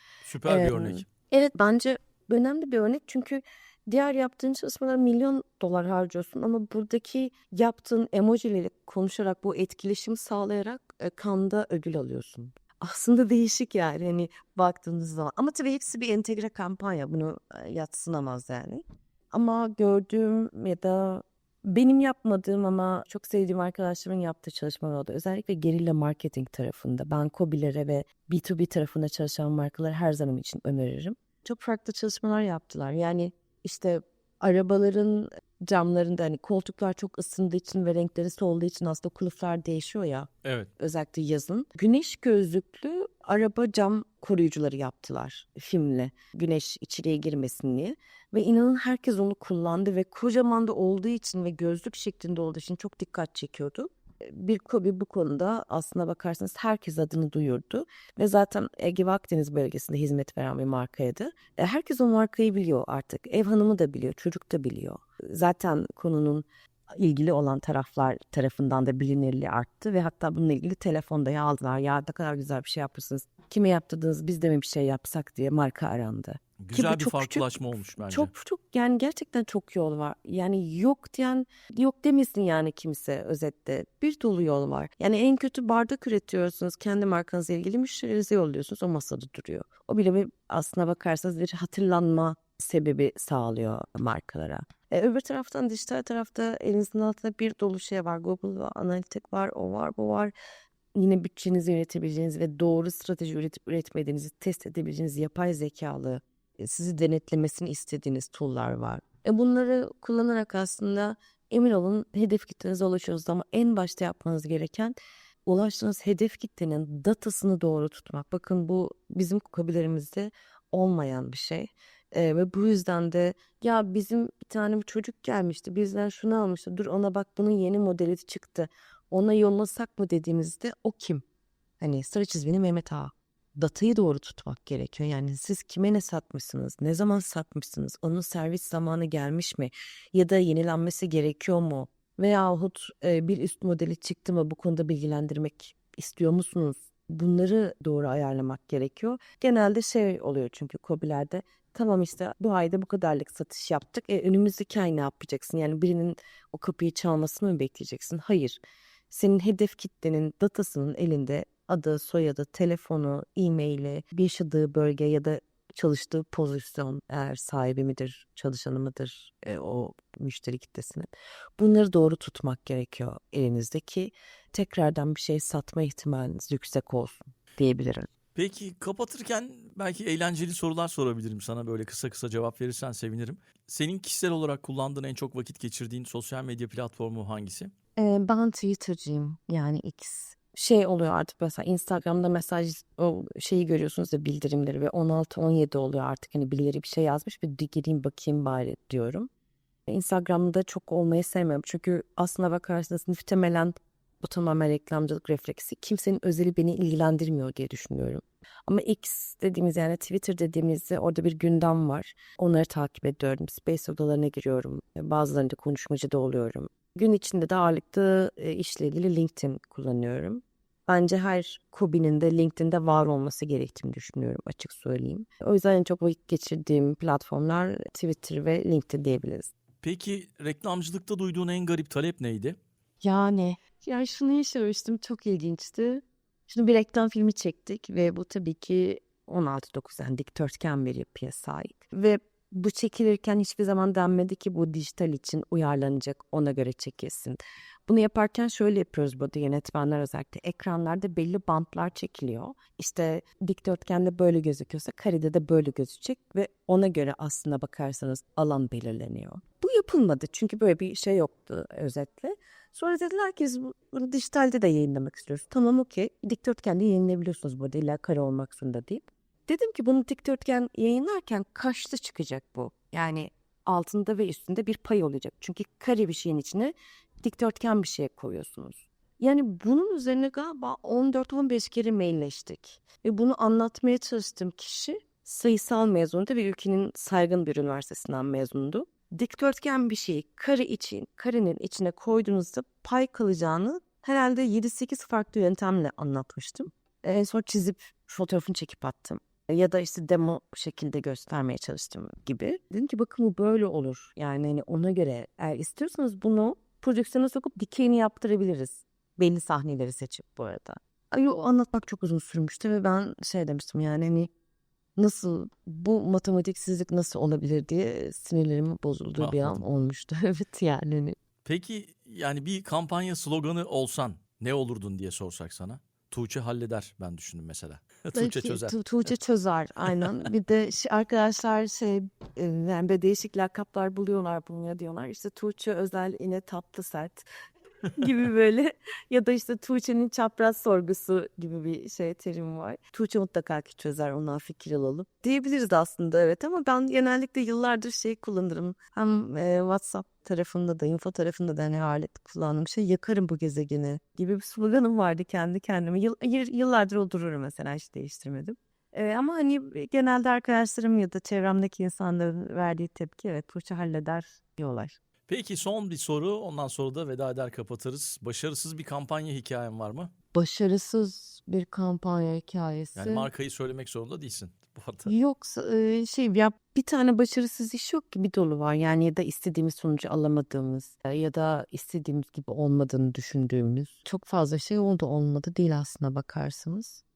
Süper bir Ee, örnek. Evet bence önemli bir örnek çünkü diğer yaptığın çalışmalara milyon dolar harcıyorsun ama buradaki yaptığın emojileri konuşarak bu etkileşimi sağlayarak e, kanda ödül alıyorsun. Aslında değişik yani hani baktığınız zaman ama tabii hepsi bir entegre kampanya bunu e, yatsınamaz yani. Ama gördüğüm ya da benim yapmadığım ama çok sevdiğim arkadaşlarımın yaptığı çalışmalar oldu. Özellikle gerilla marketing tarafında. Ben COBİ'lere ve B2B tarafında çalışan markaları her zaman için öneririm. Çok farklı çalışmalar yaptılar. Yani işte arabaların camlarında hani koltuklar çok ısındığı için ve renkleri solduğu için aslında kılıflar değişiyor ya Evet. özellikle yazın. Güneş gözlüklü araba cam koruyucuları yaptılar filmle. Güneş içeriye girmesin diye. Ve inanın herkes onu kullandı ve kocaman da olduğu için ve gözlük şeklinde olduğu için çok dikkat çekiyordu. Bir Kobi bu konuda aslına bakarsanız herkes adını duyurdu. Ve zaten Ege ve Akdeniz bölgesinde hizmet veren bir markaydı. E, Herkes o markayı biliyor artık. Ev hanımı da biliyor, çocuk da biliyor. Zaten konunun ilgili olan taraflar tarafından da bilinirliği arttı ve hatta bununla ilgili telefonda ya aldılar ya ne kadar güzel bir şey yapmışsınız. Kime yaptırdınız biz de mi bir şey yapsak diye marka arandı. Güzel bir çok küçük- farklılaşma olmuş bence. Çok çok yani gerçekten çok yol var. Yani yok diyen yok demesin yani kimse özette. Bir dolu yol var. Yani en kötü bardak üretiyorsunuz. Kendi markanızla ilgili müşterinize yolluyorsunuz. O masada duruyor. O bile bir aslına bakarsanız bir hatırlanma sebebi sağlıyor markalara. E, öbür taraftan dijital tarafta elinizin altında bir dolu şey var. Google var, analitik var, o var, bu var. Yine bütçenizi yönetebileceğiniz ve doğru strateji üretip üretmediğinizi test edebileceğiniz yapay zekalı e, sizi denetlemesini istediğiniz tool'lar var. E bunları kullanarak aslında emin olun hedef kitlenize ulaşıyorsunuz ama en başta yapmanız gereken ulaştığınız hedef kitlenin datasını doğru tutmak. Bakın bu bizim kabilerimizde olmayan bir şey. E, ve bu yüzden de ya bizim bir tane bir çocuk gelmişti bizden şunu almıştı dur ona bak bunun yeni modeli çıktı ona yollasak mı dediğimizde o kim? Hani sarı çizgili Mehmet Ağa datayı doğru tutmak gerekiyor. Yani siz kime ne satmışsınız, ne zaman satmışsınız, onun servis zamanı gelmiş mi ya da yenilenmesi gerekiyor mu? Veyahut e, bir üst modeli çıktı mı bu konuda bilgilendirmek istiyor musunuz? Bunları doğru ayarlamak gerekiyor. Genelde şey oluyor çünkü kobilerde tamam işte bu ayda bu kadarlık satış yaptık. E, önümüzdeki ay ne yapacaksın? Yani birinin o kapıyı çalmasını mı bekleyeceksin? Hayır. Senin hedef kitlenin datasının elinde adı, soyadı, telefonu, e-maili, yaşadığı bölge ya da çalıştığı pozisyon eğer sahibi midir, çalışanı mıdır e, o müşteri kitlesinin. Bunları doğru tutmak gerekiyor elinizdeki. Tekrardan bir şey satma ihtimaliniz yüksek olsun diyebilirim. Peki kapatırken belki eğlenceli sorular sorabilirim sana böyle kısa kısa cevap verirsen sevinirim. Senin kişisel olarak kullandığın en çok vakit geçirdiğin sosyal medya platformu hangisi? Ee, ben Twitter'cıyım yani X. Şey oluyor artık mesela Instagram'da mesaj o şeyi görüyorsunuz ya bildirimleri ve 16-17 oluyor artık hani birileri bir şey yazmış bir gireyim bakayım bari diyorum. Instagram'da çok olmayı sevmiyorum çünkü aslına bakarsanız muhtemelen bu tamamen reklamcılık refleksi. Kimsenin özeli beni ilgilendirmiyor diye düşünüyorum. Ama X dediğimiz yani Twitter dediğimizde orada bir gündem var. Onları takip ediyorum. Space odalarına giriyorum. Bazılarında konuşmacı da oluyorum. Gün içinde de ağırlıklı e, işle ilgili LinkedIn kullanıyorum. Bence her Kobi'nin de LinkedIn'de var olması gerektiğini düşünüyorum açık söyleyeyim. O yüzden en çok vakit geçirdiğim platformlar Twitter ve LinkedIn diyebiliriz. Peki reklamcılıkta duyduğun en garip talep neydi? Yani ya şunu yaşamıştım çok ilginçti. Şimdi bir reklam filmi çektik ve bu tabii ki 16-9 yani dikdörtgen bir yapıya sahip. Ve bu çekilirken hiçbir zaman denmedi ki bu dijital için uyarlanacak ona göre çekilsin. Bunu yaparken şöyle yapıyoruz burada yönetmenler özellikle. Ekranlarda belli bantlar çekiliyor. İşte dikdörtgende böyle gözüküyorsa karede de böyle gözükecek ve ona göre aslında bakarsanız alan belirleniyor. Bu yapılmadı çünkü böyle bir şey yoktu özetle. Sonra dediler ki biz bunu dijitalde de yayınlamak istiyoruz. Tamam okey. Dikdörtgende yayınlayabiliyorsunuz burada illa kare olmak zorunda değil. Dedim ki bunu dikdörtgen yayınlarken kaçta çıkacak bu? Yani altında ve üstünde bir pay olacak. Çünkü kare bir şeyin içine dikdörtgen bir şey koyuyorsunuz. Yani bunun üzerine galiba 14-15 kere mailleştik. Ve bunu anlatmaya çalıştığım kişi sayısal mezundu ve ülkenin saygın bir üniversitesinden mezundu. Dikdörtgen bir şeyi kare için, karenin içine koyduğunuzda pay kalacağını herhalde 7-8 farklı yöntemle anlatmıştım. En son çizip fotoğrafını çekip attım. Ya da işte demo şekilde göstermeye çalıştım gibi. Dedim ki bakın bu böyle olur. Yani hani ona göre eğer istiyorsanız bunu prodüksiyona sokup dikeyini yaptırabiliriz. Belli sahneleri seçip bu arada. Ay, o anlatmak çok uzun sürmüştü ve ben şey demiştim yani hani nasıl bu matematiksizlik nasıl olabilir diye sinirlerimin bozulduğu bir an olmuştu. Evet yani hani Peki yani bir kampanya sloganı olsan ne olurdun diye sorsak sana. Tuğçe halleder ben düşündüm mesela. Tuğçe çözer. Tu- Tuğçe çözer aynen. bir de arkadaşlar şey e, yani böyle değişik lakaplar buluyorlar bunu diyorlar. İşte Tuğçe özel yine tatlı sert gibi böyle ya da işte Tuğçe'nin çapraz sorgusu gibi bir şey terim var. Tuğçe mutlaka ki çözer ondan fikir alalım. Diyebiliriz aslında evet ama ben genellikle yıllardır şey kullanırım. Hem e, WhatsApp tarafında da info tarafında da hani alet kullandığım şey yakarım bu gezegeni gibi bir sloganım vardı kendi kendime. Yıl, yıl- yıllardır o durur mesela hiç değiştirmedim. Ee, ama hani genelde arkadaşlarım ya da çevremdeki insanların verdiği tepki evet Tuğçe halleder diyorlar. Peki son bir soru ondan sonra da veda eder kapatırız. Başarısız bir kampanya hikayen var mı? Başarısız bir kampanya hikayesi. Yani markayı söylemek zorunda değilsin bu arada. Yoksa e, şey ya bir tane başarısız iş yok ki bir dolu var. Yani ya da istediğimiz sonucu alamadığımız e, ya da istediğimiz gibi olmadığını düşündüğümüz çok fazla şey oldu olmadı değil aslında bakarsanız.